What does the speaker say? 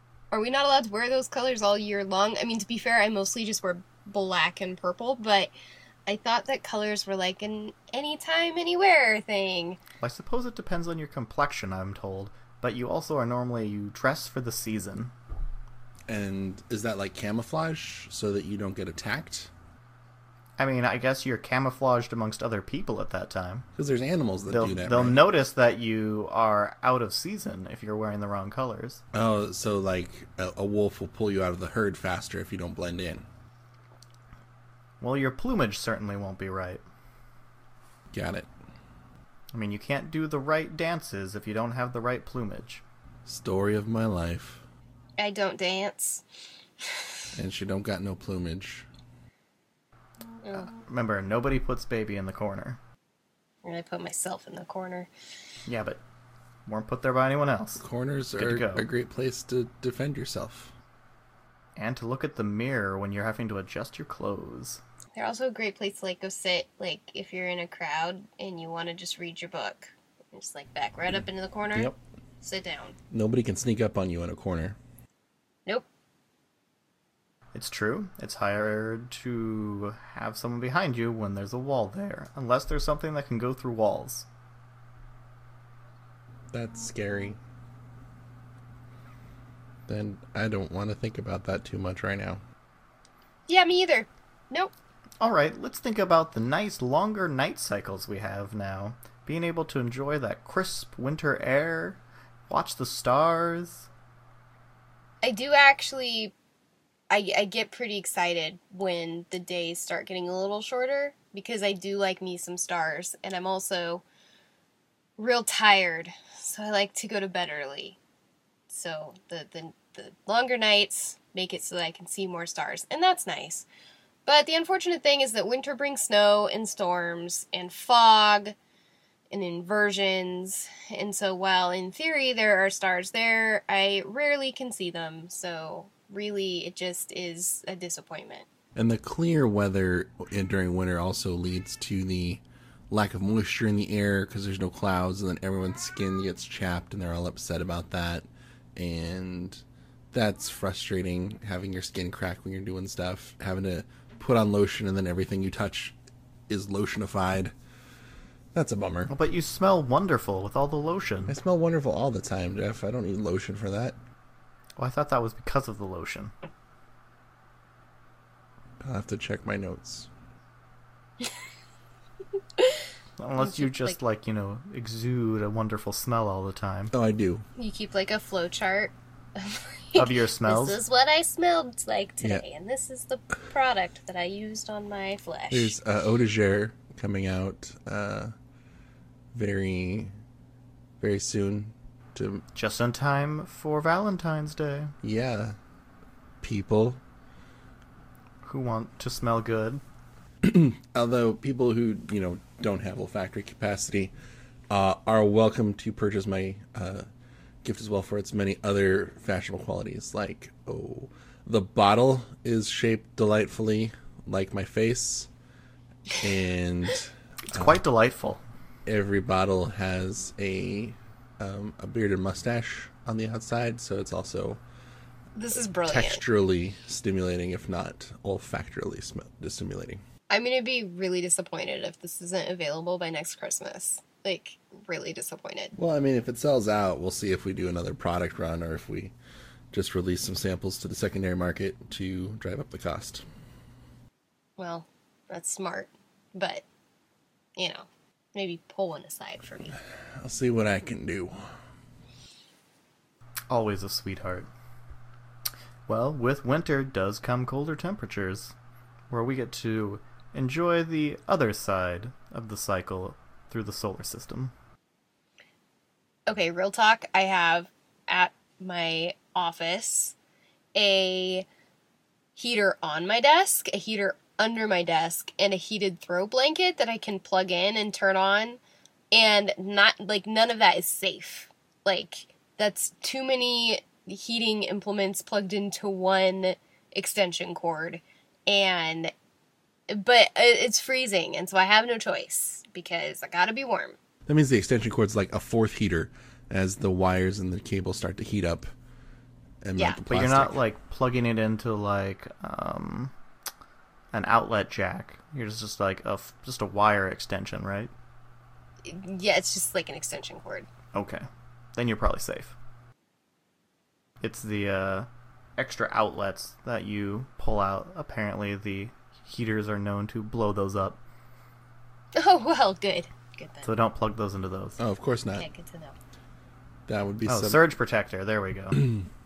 Are we not allowed to wear those colors all year long? I mean, to be fair, I mostly just wear black and purple, but I thought that colors were like an anytime, anywhere thing. I suppose it depends on your complexion, I'm told, but you also are normally you dress for the season. And is that like camouflage so that you don't get attacked? I mean, I guess you're camouflaged amongst other people at that time. Because there's animals that They'll do that. they'll right? notice that you are out of season if you're wearing the wrong colors. Oh, so like a, a wolf will pull you out of the herd faster if you don't blend in. Well, your plumage certainly won't be right. Got it. I mean, you can't do the right dances if you don't have the right plumage. Story of my life. I don't dance. And she don't got no plumage. Remember, nobody puts baby in the corner. And I put myself in the corner. Yeah, but weren't put there by anyone else. Corners Good to are go. a great place to defend yourself. And to look at the mirror when you're having to adjust your clothes. They're also a great place to like go sit, like if you're in a crowd and you want to just read your book, just like back right up into the corner, sit down. Nobody can sneak up on you in a corner. Nope. It's true. It's higher to have someone behind you when there's a wall there, unless there's something that can go through walls. That's scary. Then I don't want to think about that too much right now. Yeah, me either. Nope. All right, let's think about the nice longer night cycles we have now. Being able to enjoy that crisp winter air, watch the stars. I do actually. I, I get pretty excited when the days start getting a little shorter because I do like me some stars, and I'm also real tired, so I like to go to bed early. So the the, the longer nights make it so that I can see more stars, and that's nice. But the unfortunate thing is that winter brings snow and storms and fog and inversions. And so, while in theory there are stars there, I rarely can see them. So, really, it just is a disappointment. And the clear weather in- during winter also leads to the lack of moisture in the air because there's no clouds, and then everyone's skin gets chapped, and they're all upset about that. And that's frustrating having your skin crack when you're doing stuff, having to put on lotion, and then everything you touch is lotionified. That's a bummer. But you smell wonderful with all the lotion. I smell wonderful all the time, Jeff. I don't need lotion for that. Well, Oh, I thought that was because of the lotion. I'll have to check my notes. Unless you just like, you know, exude a wonderful smell all the time Oh, I do. You keep like a flow chart. of your smells. This is what I smelled like today, Yeah. and this is the product that I used on my flesh. There's uh, Eau de Jair coming out uh, very, very soon. To Just in time for Valentine's Day. yeah, people. Who want to smell good? Although people who you know don't have olfactory capacity uh, are welcome to purchase my uh, gift as well for its many other fashionable qualities. Like oh, the bottle is shaped delightfully like my face, and. It's quite delightful. every bottle has a um, a bearded mustache on the outside, so it's also this is brilliant. texturally stimulating, if not olfactorily sm- stimulating. I'm gonna be really disappointed if this isn't available by next Christmas. Like, really disappointed. Well, I mean, if it sells out, we'll see if we do another product run or if we just release some samples to the secondary market to drive up the cost. Well, that's smart, but you know, maybe pull one aside for me. I'll see what I can do. Always a sweetheart. Well, with winter does come colder temperatures, where we get to enjoy the other side of the cycle through the solar system. Okay, real talk. I have at my office a heater on my desk, a heater under my desk, and a heated throw blanket that I can plug in and turn on. And not like none of that is safe. Like, that's too many heating implements plugged into one extension cord. And, but it- it's freezing. And so I have no choice because I gotta be warm. That means the extension cord's like a fourth heater as the wires and the cable start to heat up and Yeah. melt the But plastic. you're not like plugging it into like um, an outlet jack. You're just, just like a f- just a wire extension, right? Yeah, it's just like an extension cord. Okay. Then you're probably safe. It's the uh, extra outlets that you pull out. Apparently, the heaters are known to blow those up, Oh well, good. Good then. so don't plug those into those. oh, of course not. Yeah, good to know. That would be Oh, some- surge protector. There we go.